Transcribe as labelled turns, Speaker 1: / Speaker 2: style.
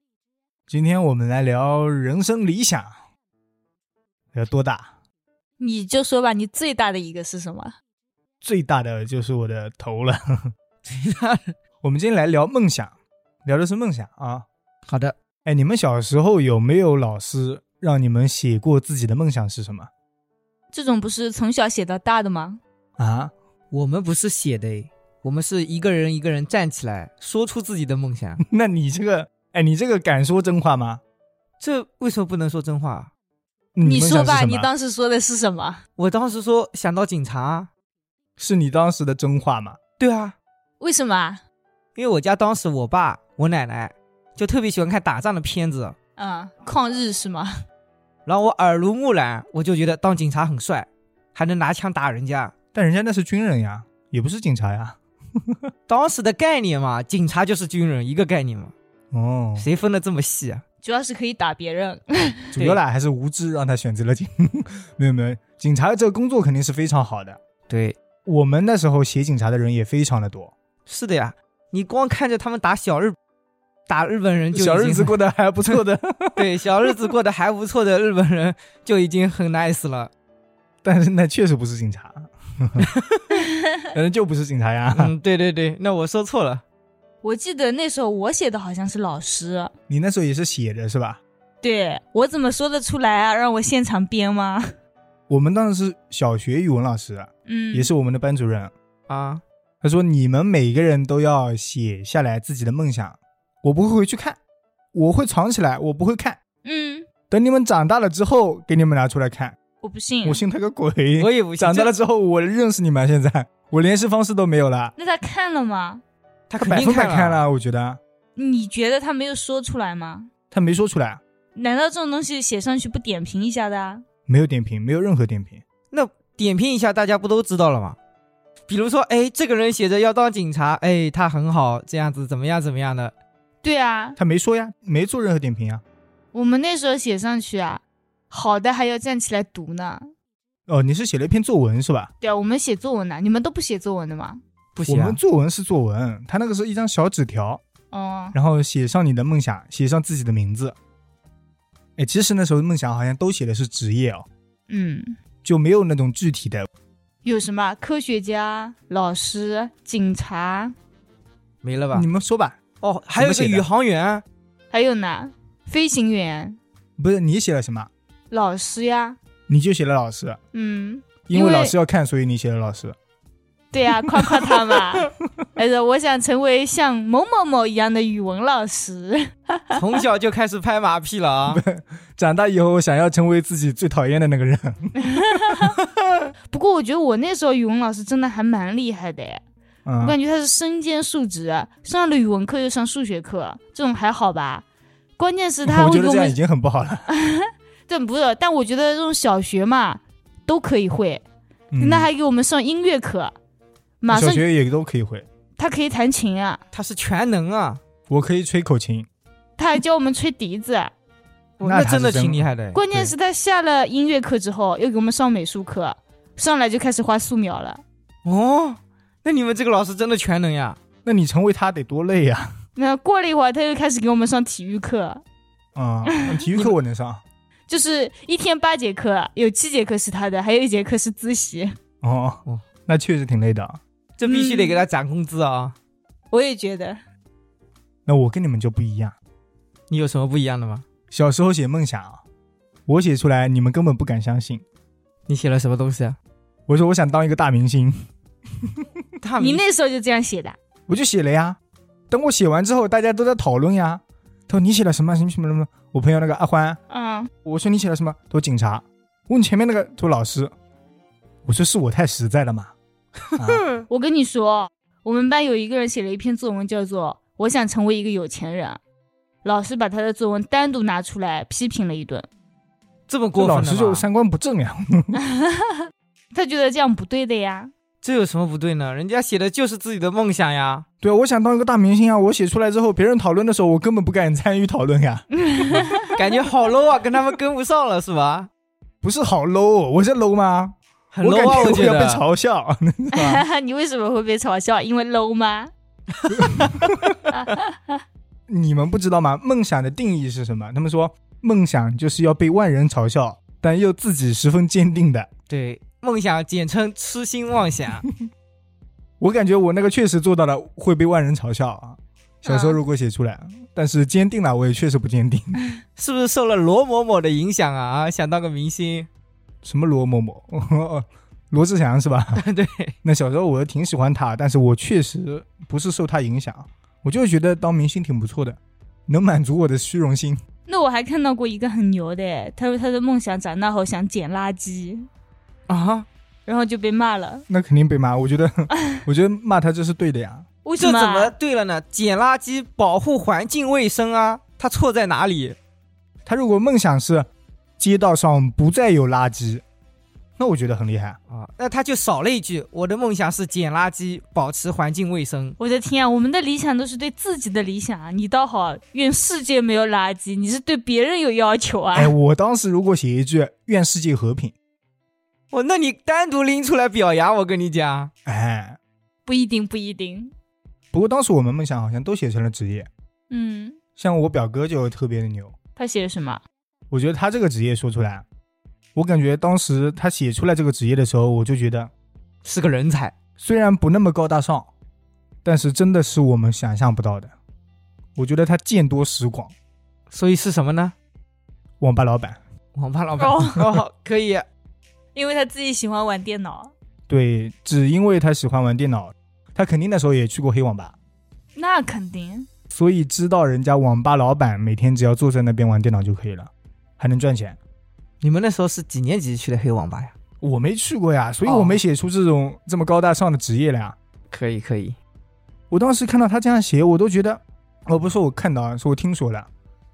Speaker 1: 今天我们来聊人生理想，要多大？
Speaker 2: 你就说吧，你最大的一个是什么？
Speaker 1: 最大的就是我的头了。 我们今天来聊梦想，聊的是梦想啊。
Speaker 3: 好的，
Speaker 1: 哎，你们小时候有没有老师让你们写过自己的梦想是什么
Speaker 2: 这种不是从小写到大的吗？
Speaker 1: 啊？
Speaker 3: 我们不是写的诶，我们是一个人一个人站起来，说出自己的梦 想。
Speaker 1: 那你这个，哎，你这个敢说真话吗？
Speaker 3: 这为什么不能说真话？
Speaker 1: 你
Speaker 2: 你
Speaker 1: 梦
Speaker 2: 说
Speaker 1: 想是
Speaker 2: 吧，
Speaker 1: 什么
Speaker 2: 你当时说的是什么？
Speaker 3: 我当时说想到警察，
Speaker 1: 是你当时的真话吗？
Speaker 3: 对啊，
Speaker 2: 为什么啊？
Speaker 3: 因为我家当时我爸我奶奶就特别喜欢看打仗的片子，
Speaker 2: 嗯，抗日是吗？
Speaker 3: 然后我耳濡目染，我就觉得当警察很帅，还能拿枪打人家。
Speaker 1: 但人家那是军人呀，也不是警察呀。
Speaker 3: 当时的概念嘛，警察就是军人一个概念嘛，
Speaker 1: 哦，
Speaker 3: 谁分的这么细啊？
Speaker 2: 主要是可以打别人，
Speaker 1: 主要啦还是无知让他选择了警， 没有没有，警察这个工作肯定是非常好的。
Speaker 3: 对，
Speaker 1: 我们那时候写警察的人也非常的多，
Speaker 3: 是的呀，你光看着他们打小日，打日本人就已经
Speaker 1: 小日子
Speaker 3: 很
Speaker 1: 过得还不错 的，
Speaker 3: 对，小日子过得还不错的日本人就已经很 nice 了。
Speaker 1: 但是那确实不是警 察，人就不是警察呀。
Speaker 3: 嗯，对对对，那我说错了。
Speaker 2: 我记得那时候我写的好像是老师，
Speaker 1: 你那时候也是写的是吧？
Speaker 2: 对我怎么说得出来啊？让我现场编吗？
Speaker 1: 我们当时是小学语文老师，啊
Speaker 2: 嗯，
Speaker 1: 也是我们的班主任，
Speaker 3: 啊，
Speaker 1: 他说你们每个人都要写下来自己的梦想，我不会回去看，我会藏起来，我不会看，
Speaker 2: 嗯，
Speaker 1: 等你们长大了之后给你们拿出来看。
Speaker 2: 我不信。
Speaker 1: 我信他个鬼！
Speaker 3: 啊我也不信
Speaker 1: 长大了
Speaker 3: 这
Speaker 1: 之后，我认识你们，现在我联系方式都没有了，
Speaker 2: 那他看了吗？
Speaker 1: 他
Speaker 3: 他肯
Speaker 1: 百
Speaker 3: 定
Speaker 1: 分百看
Speaker 3: 了。
Speaker 1: 了，我觉得
Speaker 2: 你觉得他没有说出来吗？
Speaker 1: 他没说出来，
Speaker 2: 难道这种东西写上去不点评一下的啊？
Speaker 1: 没有点评，没有任何点评。
Speaker 3: 那点评一下，大家不都知道了吗？比如说，哎，这个人写着要当警察，哎，他很好，这样子怎么样怎么样的，
Speaker 2: 对啊，
Speaker 1: 他没说呀，没做任何点评啊呀。
Speaker 2: 我们那时候写上去啊，好的还要站起来读呢。
Speaker 1: 哦，你是写了一篇作文是吧？
Speaker 2: 对啊，我们写作文呢，你们都不写作文的吗？
Speaker 3: 不
Speaker 1: 我
Speaker 3: 行、啊
Speaker 1: 们。作文是作文，他那个是一张小纸条，
Speaker 2: 哦，
Speaker 1: 然后写上你的梦想，写上自己的名字。哎，其实那时候梦想好像都写的是职业哦，
Speaker 2: 嗯，
Speaker 1: 就没有那种具体的。
Speaker 2: 有什么科学家、老师、警察，
Speaker 3: 没了吧
Speaker 1: 你？们说吧，
Speaker 3: 哦，还有一
Speaker 1: 怎么
Speaker 3: 个
Speaker 1: 写的
Speaker 3: 宇航员，
Speaker 2: 还有呢，飞行员、
Speaker 1: 不是你写了什么，
Speaker 2: 老师呀。
Speaker 1: 你就写了老师，
Speaker 2: 嗯，
Speaker 1: 因
Speaker 2: 因
Speaker 1: 为
Speaker 2: 为
Speaker 1: 老师要看，所以你写了老师。
Speaker 2: 对 呀、夸夸他嘛。还有，我想成为像某某某一样的语文老师。
Speaker 3: 从小就开始拍马屁了 啊！
Speaker 1: 长大以后想要成为自己最讨厌的那个人，
Speaker 2: 不过我觉得我那时候语文老师真的还蛮厉害的哎，我
Speaker 1: 嗯，
Speaker 2: 感觉他是身兼数职，啊上了语文课又上数学课，这种还好吧？关键是他
Speaker 1: 我
Speaker 2: 会
Speaker 1: 觉
Speaker 2: 给
Speaker 1: 得
Speaker 2: 我
Speaker 1: 这样已
Speaker 2: 们，
Speaker 1: 经很不好了。
Speaker 2: 对，不是，但我觉得这种小学嘛都可以会，
Speaker 1: 嗯
Speaker 2: 那还给我们上音乐课，马
Speaker 1: 小
Speaker 2: 上
Speaker 1: 学也都可以会，
Speaker 2: 他可以弹琴啊，
Speaker 3: 他是全能啊，
Speaker 1: 我可以吹口琴，
Speaker 2: 他还教我们吹笛子啊，
Speaker 3: 我
Speaker 1: 那
Speaker 3: 那
Speaker 1: 他
Speaker 3: 真的
Speaker 1: 是真
Speaker 3: 挺厉害的。
Speaker 2: 关键
Speaker 1: 对
Speaker 2: 是他下了音乐课之后又给我们上美术课，上来就开始画素描了。
Speaker 3: 哦，那你们这个老师真的全能呀？
Speaker 1: 那你成为他得多累呀、
Speaker 2: 那过了一会儿，他又开始给我们上体育课，
Speaker 1: 啊！嗯，体育课我能上
Speaker 2: 就是一天八节课，有七节课是他的，还有一节课是自习。
Speaker 1: 哦
Speaker 3: 哦，
Speaker 1: 那确实挺累的。
Speaker 3: 这必须得给他涨工资啊！
Speaker 2: 我也觉得，
Speaker 1: 那我跟你们就不一样，
Speaker 3: 你有什么不一样的吗？
Speaker 1: 小时候写梦想啊，我写出来你们根本不敢相信。
Speaker 3: 你写了什么东西啊？
Speaker 1: 我说我想当一个大明星，
Speaker 3: 大
Speaker 2: 你
Speaker 3: 明
Speaker 2: 那时候就这样写的，
Speaker 1: 我就写了呀。等我写完之后，大家都在讨论呀。他说你写了什么什么什么什么？我朋友那个阿欢，
Speaker 2: 嗯，
Speaker 1: 我说你写了什么？他说警察。我问前面那个，他说老师。我说是我太实在了嘛。啊
Speaker 2: 我跟你说，我们班有一个人写了一篇作文，叫做《我想成为一个有钱人》，老师把他的作文单独拿出来批评了一顿，
Speaker 3: 这么
Speaker 1: 这
Speaker 3: 过分
Speaker 1: 老
Speaker 3: 的
Speaker 1: 师
Speaker 3: 吗
Speaker 1: 就三观不正呀。
Speaker 2: 他觉得这样不对的呀。
Speaker 3: 这有什么不对呢？人家写的就是自己的梦想呀。
Speaker 1: 对啊，我想当一个大明星啊！我写出来之后，别人讨论的时候，我根本不敢参与讨论 呀。
Speaker 3: 感觉好 low 啊，跟他们跟不上了是吧？
Speaker 1: 不是好 low，我是 low 吗？
Speaker 3: 很
Speaker 1: 我
Speaker 3: low 啊，
Speaker 1: 感觉
Speaker 3: 觉
Speaker 1: 要被
Speaker 3: 得。
Speaker 1: 嘲笑， 对吧
Speaker 2: 你为什么会被嘲笑？因为 low 吗？
Speaker 1: 你们不知道吗？梦想的定义是什么？他们说梦想就是要被万人嘲笑，但又自己十分坚定的。
Speaker 3: 对，梦想简称痴心妄想。
Speaker 1: 我感觉我那个确实做到了，会被万人嘲笑啊。小时候
Speaker 2: 嗯
Speaker 1: 如果写出来，但是坚定了，我也确实不坚定。
Speaker 3: 是不是受了罗某某的影响啊？啊，想当个明星，
Speaker 1: 什么罗某某， 罗志祥是吧？
Speaker 3: 对，
Speaker 1: 那小时候我挺喜欢他，但是我确实不是受他影响，我就觉得当明星挺不错的，能满足我的虚荣心。
Speaker 2: 那我还看到过一个很牛的，他说他的梦想长大后想捡垃圾，
Speaker 3: 啊，
Speaker 2: 然后就被骂了。
Speaker 1: 那肯定被骂，我觉得， 我觉得骂他这是对的呀。
Speaker 2: 为什
Speaker 3: 这
Speaker 2: 么
Speaker 3: 怎
Speaker 2: 啊？
Speaker 3: 么对了呢？捡垃圾保护环境卫生啊，他错在哪里？
Speaker 1: 他如果梦想是街道上不再有垃圾，那我觉得很厉害。
Speaker 3: 啊，那他就少了一句：“我的梦想是捡垃圾，保持环境卫生。
Speaker 2: 我的天啊，我们的理想都是对自己的理想啊！你倒好，愿世界没有垃圾，你是对别人有要求啊！
Speaker 1: 哎，我当时如果写一句“愿世界和平
Speaker 3: 哦，那你单独拎出来表扬，我跟你讲，”，
Speaker 1: 哎，
Speaker 2: 不一定，不一定。
Speaker 1: 不过当时我们梦想好像都写成了职业，
Speaker 2: 嗯，
Speaker 1: 像我表哥就特别的牛，
Speaker 2: 他写的什么？
Speaker 1: 我觉得他这个职业说出来，我感觉当时他写出来这个职业的时候，我就觉得
Speaker 3: 是个人才。
Speaker 1: 虽然不那么高大上，但是真的是我们想象不到的。我觉得他见多识广，
Speaker 3: 所以是什么呢？
Speaker 1: 网吧老板
Speaker 3: 网吧老板
Speaker 2: 哦
Speaker 3: 哦可以，
Speaker 2: 因为他自己喜欢玩电脑，
Speaker 1: 对，只因为他喜欢玩电脑，他肯定那时候也去过黑网吧，
Speaker 2: 那肯 定。
Speaker 1: 所以知道人家网吧老板每天只要坐在那边玩电脑就可以了，还能赚钱。
Speaker 3: 你们那时候是几年级去的黑网吧呀？
Speaker 1: 我没去过呀，所以我没写出这种这么高大上的职业来啊。
Speaker 3: 可以可以，
Speaker 1: 我当时看到他这样写，我都觉得，哦，不是我看到啊，是我听说的，